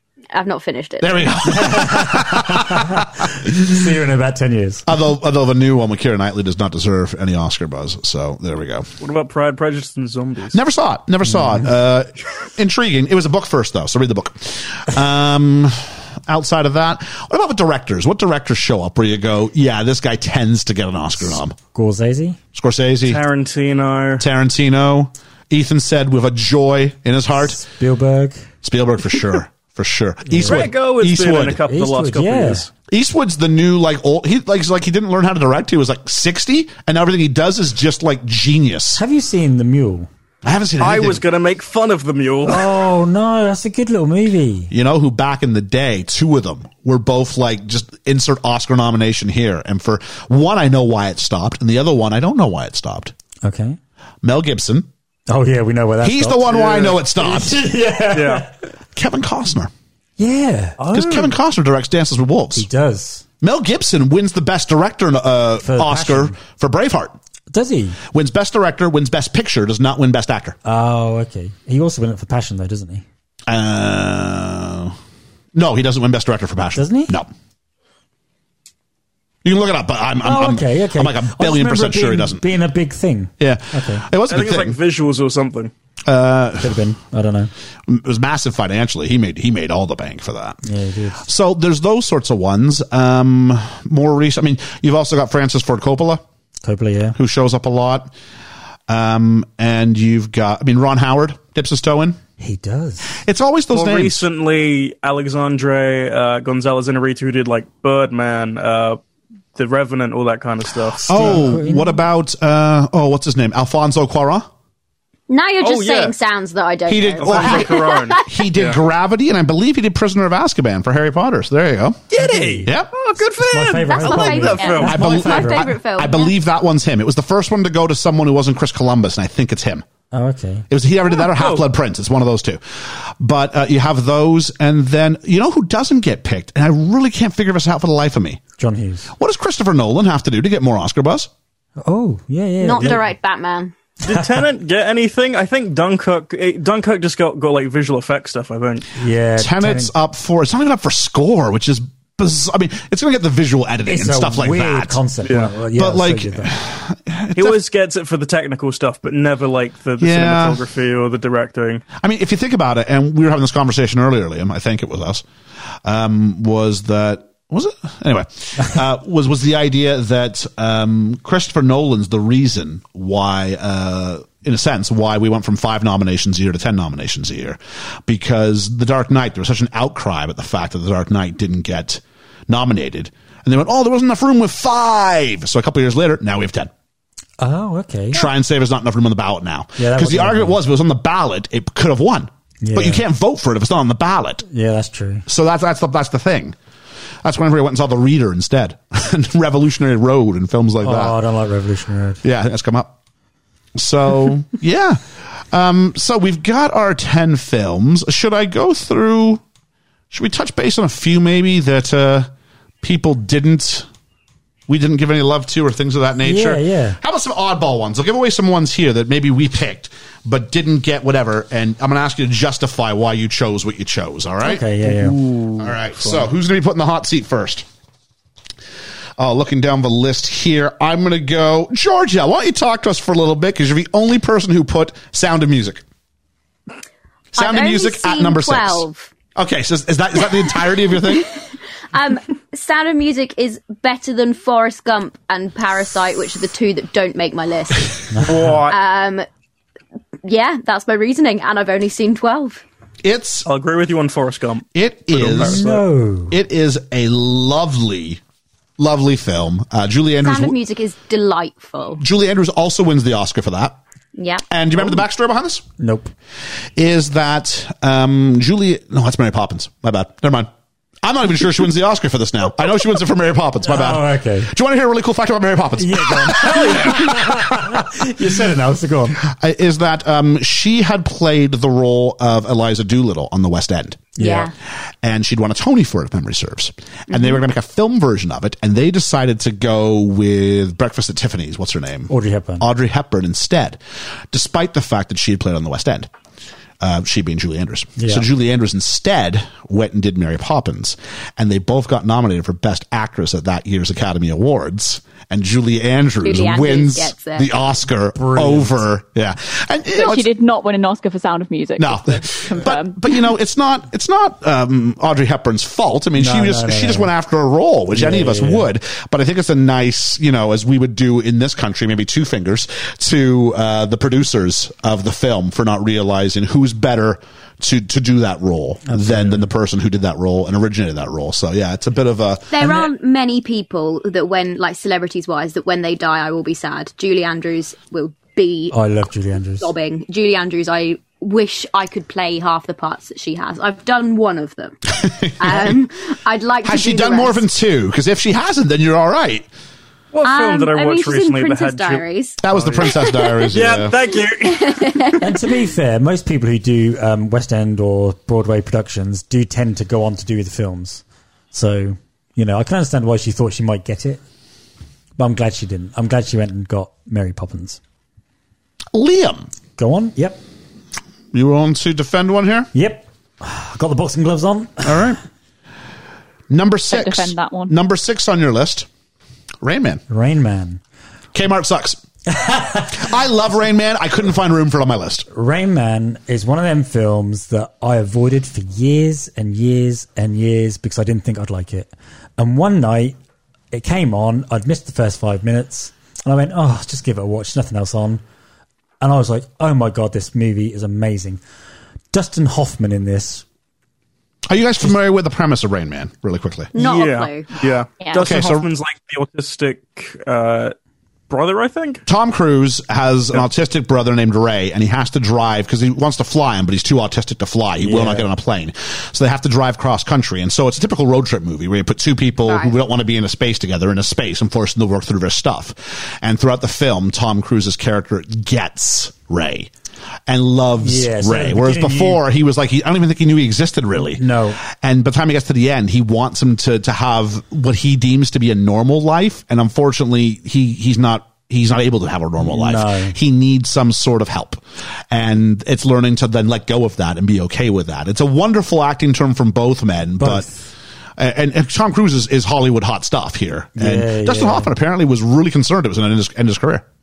I've not finished it. There we go. See you in about ten years. Although although the new one with Kira Knightley does not deserve any Oscar buzz, so there we go. What about Pride, Prejudice, and Zombies? Never saw it. Never saw it. Uh, Mm-hmm. intriguing. It was a book first though, so read the book. Um, outside of that, what about the directors? What directors show up where you go? Yeah, this guy tends to get an Oscar nom. Scorsese. Scorsese, Tarantino, Tarantino, Ethan said with a joy in his heart. Spielberg. Spielberg for sure. For sure, Brett Eastwood. Goh has been Eastwood. in a couple the last Eastwood, couple yeah. of years. Eastwood's the new like old. He like he's like he didn't learn how to direct. He was like sixty, and everything he does is just like genius. Have you seen The Mule? I haven't seen. I Anything. was going to make fun of the mule. Oh no, that's a good little movie. you know who back in the day, two of them were both like just insert Oscar nomination here, and for one I know why it stopped, and the other one I don't know why it stopped. Okay. Mel Gibson, Oh yeah, we know where that's. he's the one why I know it stopped. yeah. yeah. Kevin Costner, Yeah. because Oh. Kevin Costner directs Dances with Wolves. He does. Mel Gibson wins the Best Director uh, For Oscar Passion. for Braveheart. Does he? Wins Best Director, wins Best Picture, does not win Best Actor. Oh, okay. He also went up for Passion, though, doesn't he? Uh, no, he doesn't win Best Director for Passion. Doesn't he? No. You can look it up, but I'm, I'm, oh, I'm- okay, okay. I'm like a I billion just remember percent it sure he being- doesn't. Being a big thing. Yeah. Okay. It I wasn't a think big it's like thing. visuals or something. uh, Could have been. I don't know. it was massive financially. He made he made all the bank for that. Yeah, he did. So there's those sorts of ones. Um, more recent. I mean, you've also got Francis Ford Coppola, Coppola, yeah. who shows up a lot. Um, and you've got, I mean, Ron Howard dips his toe in. He does. It's always those More names. recently, Alexandre uh, Gonzalez Inarritu who did like Birdman, uh, The Revenant, all that kind of stuff. Oh, Quinn. what about uh oh what's his name? Alfonso Cuaron? Now you're Oh, just yeah. saying sounds that I don't He know. did- Alfonso Cuarón. He did Gravity and I believe he did Prisoner of Azkaban for Harry Potter. So there you go. Did he? Yep. Oh, good for My him. favorite. That's my Harry Potter like movie. that film. favourite. I bel- That's my I- favourite film. I believe that one's him. It was the first one to go to someone who wasn't Chris Columbus, and I think it's him. Oh, okay. It was he ever did that or Oh. Half Blood Prince. It's one of those two. But uh, you have those, and then you know who doesn't get picked, and I really can't figure this out for the life of me. John Hughes. What does Christopher Nolan have to do to get more Oscar buzz? Oh, yeah, yeah. Not yeah. direct Batman. Did Tennant get anything? I think Dunkirk. It, Dunkirk just got got like visual effects stuff. I think. Yeah. Tenet's Tenet- up for it's not even up for score, which is bizarre. I mean, it's going to get the visual editing It's and a stuff like weird that. concept. Yeah. Well, yeah, But, so like, did that. He always gets it for the technical stuff, but never like the, the Yeah. cinematography or the directing. I mean, if you think about it, and we were having this conversation earlier, Liam. I think it was us. Um, was that was it anyway? Uh, was was the idea that um, Christopher Nolan's the reason why, uh, in a sense, why we went from five nominations a year to ten nominations a year? Because The Dark Knight, there was such an outcry at the fact that The Dark Knight didn't get nominated, and they went, "Oh, there wasn't enough room with five. So a couple years later, now we have ten. Oh, okay. try and save is not enough room on the ballot now. Yeah, that Because the wasn't argument enough. was if it was on the ballot, it could have won. But you Yeah. can't vote for it if it's not on the ballot. Yeah, that's true. So that's that's the that's the thing. That's whenever I went and saw The Reader instead, and Revolutionary Road and films like Oh, that. I don't like Revolutionary Road. Yeah, I think that's come up. So yeah, um, so we've got our ten films. Should I go through? Should we touch base on a few maybe that uh, people didn't? We didn't give any love to or things of that nature. Yeah, yeah. How about some oddball ones? I'll give away some ones here that maybe we picked but didn't get whatever. And I'm going to ask you to justify why you chose what you chose. All right. Okay, yeah, yeah. All right. So who's going to be put in the hot seat first? Uh, looking down the list here, I'm going to go Georgia. Why don't you talk to us for a little bit? Because you're the only person who put Sound of Music. Sound I've of only Music at seen number 12. six. Okay, so is, is that is that the entirety of your thing? Um, Sound of Music is better than Forrest Gump and Parasite, which are the two that don't make my list. What? Um, yeah, that's my reasoning, and I've only seen twelve. It's I'll agree with you on Forrest Gump. it is No. it is a lovely, lovely film. Uh, Julie Andrews. Sound of Music is delightful. Julie Andrews also wins the Oscar for that. Yeah, And do you Oh. remember the backstory behind this? Nope. is that um, Julie? No, that's Mary Poppins. My bad. Never mind. I'm not even sure she wins the Oscar for this now. I know she wins it for Mary Poppins. My bad. Oh, okay. Do you want to hear a really cool fact about Mary Poppins? Yeah, go on. you said it now, so go on. Uh, Is that um, she had played the role of Eliza Doolittle on the West End. Yeah. And she'd won a Tony for it, if memory serves. And they were going to make a film version of it, and they decided to go with Breakfast at Tiffany's. What's her name? Audrey Hepburn. Audrey Hepburn instead, despite the fact that she had played on the West End. Uh, she being Julie Andrews. Yeah. So Julie Andrews instead went and did Mary Poppins, and they both got nominated for Best Actress at that year's Academy Awards. And Julie Andrews, Andrews wins gets it. the Oscar over. Yeah, and you know, But she it's- did not win an Oscar for Sound of Music. no, but but you know it's not it's not um, Audrey Hepburn's fault. I mean, No, she just no, no, she just no. went after a role, which any Yeah, of us yeah, yeah. would. But I think it's a nice, you know, as we would do in this country, maybe two fingers to uh, the producers of the film for not realizing who's better to to do that role than than the person who did that role and originated that role. So yeah, it's a bit of a There aren't many people that, when like celebrities wise, that when they die, I will be sad. Julie Andrews will be I love Julie Andrews. sobbing. Julie Andrews, I wish I could play half the parts that she has. I've done one of them. um, I'd like. has to she do the done more rest. than two? Because if she hasn't, then you're all right. What film Um, did I watch mean, she's in recently that Princess had Ju- Diaries. That was the Princess Diaries. Yeah, thank you. and to be fair, most people who do um, West End or Broadway productions do tend to go on to do the films. So, you know, I can understand why she thought she might get it, but I'm glad she didn't. I'm glad she went and got Mary Poppins. Liam, Go on. Yep. you were on to defend one here. Yep. I got the boxing gloves on. All right. Number 6 defend that one. Number six on your list. Rain Man. Rain Man. Kmart sucks. I love Rain Man. I couldn't find room for it on my list. Rain Man is one of them films that I avoided for years and years and years because I didn't think I'd like it. And one night it came on, I'd missed the first five minutes, and I went, oh, just give it a watch, nothing else on. And I was like, oh my God, this movie is amazing. Dustin Hoffman in this. Are you guys familiar with the premise of Rain Man? Really quickly. Not yeah, a clue. Yeah. Yeah. Dustin Okay, so- Hoffman's like the autistic uh, brother, I think. Tom Cruise has an autistic brother named Ray, and he has to drive because he wants to fly him, but he's too autistic to fly. He will not Yeah. get on a plane. So they have to drive cross country. And so it's a typical road trip movie where you put two people who don't want to be in a space together in a space and force them to work through their stuff. And throughout the film, Tom Cruise's character gets Ray and loves Yeah, so at Ray. the Whereas beginning you- before, he was like, he, I don't even think he knew he existed really. No. And by the time he gets to the end, he wants him to to have what he deems to be a normal life, and unfortunately, he he's not. He's not able to have a normal life. No. He needs some sort of help. And it's learning to then let go of that and be okay with that. It's a wonderful acting term from both men, Both. but. And, and Tom Cruise is, is Hollywood hot stuff here. And Yeah, Dustin yeah. Hoffman apparently was really concerned it was going to end his, end his career.